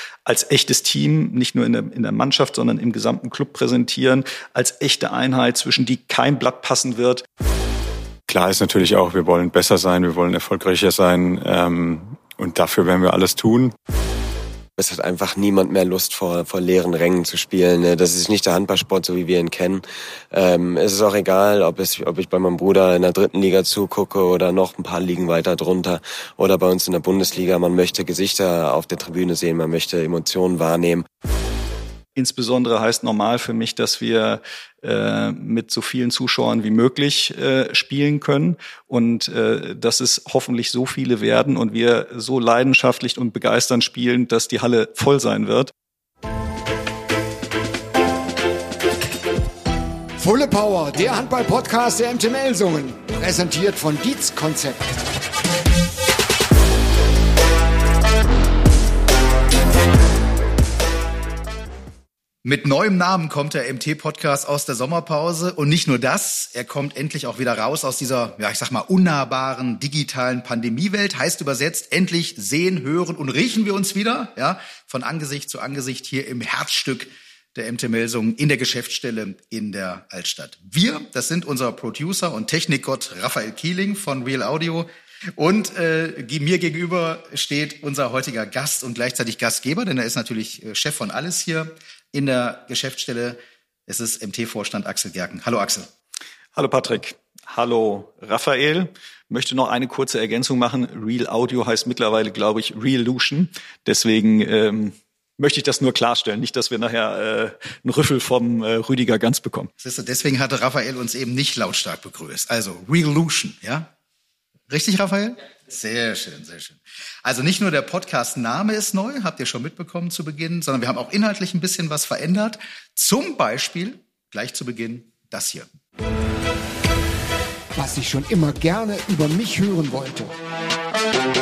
als echtes Team, nicht nur in der, in der Mannschaft, sondern im gesamten Club präsentieren, als echte Einheit, zwischen die kein Blatt passen wird. Klar ist natürlich auch, wir wollen besser sein, wir wollen erfolgreicher sein ähm, und dafür werden wir alles tun. Es hat einfach niemand mehr Lust, vor, vor leeren Rängen zu spielen. Ne? Das ist nicht der Handballsport, so wie wir ihn kennen. Ähm, es ist auch egal, ob, es, ob ich bei meinem Bruder in der dritten Liga zugucke oder noch ein paar Ligen weiter drunter oder bei uns in der Bundesliga. Man möchte Gesichter auf der Tribüne sehen, man möchte Emotionen wahrnehmen. Insbesondere heißt normal für mich, dass wir äh, mit so vielen Zuschauern wie möglich äh, spielen können und äh, dass es hoffentlich so viele werden und wir so leidenschaftlich und begeisternd spielen, dass die Halle voll sein wird. Fulle Power, der Handball-Podcast der MT Melsungen, präsentiert von Dietz Konzept. Mit neuem Namen kommt der MT-Podcast aus der Sommerpause. Und nicht nur das, er kommt endlich auch wieder raus aus dieser, ja, ich sag mal, unnahbaren digitalen Pandemiewelt. Heißt übersetzt, endlich sehen, hören und riechen wir uns wieder, ja, von Angesicht zu Angesicht hier im Herzstück der MT Melsungen in der Geschäftsstelle in der Altstadt. Wir, das sind unser Producer und Technikgott Raphael Kieling von Real Audio. Und äh, mir gegenüber steht unser heutiger Gast und gleichzeitig Gastgeber, denn er ist natürlich äh, Chef von alles hier, in der Geschäftsstelle. Es ist MT-Vorstand Axel Gerken. Hallo Axel. Hallo Patrick. Hallo Raphael. Möchte noch eine kurze Ergänzung machen. Real Audio heißt mittlerweile, glaube ich, Realution. Deswegen ähm, möchte ich das nur klarstellen. Nicht, dass wir nachher äh, einen Rüffel vom äh, Rüdiger Ganz bekommen. Siehst du, deswegen hatte Raphael uns eben nicht lautstark begrüßt. Also Realution, ja? Richtig, Raphael? Sehr schön, sehr schön. Also nicht nur der Podcast-Name ist neu, habt ihr schon mitbekommen zu Beginn, sondern wir haben auch inhaltlich ein bisschen was verändert. Zum Beispiel, gleich zu Beginn, das hier. Was ich schon immer gerne über mich hören wollte.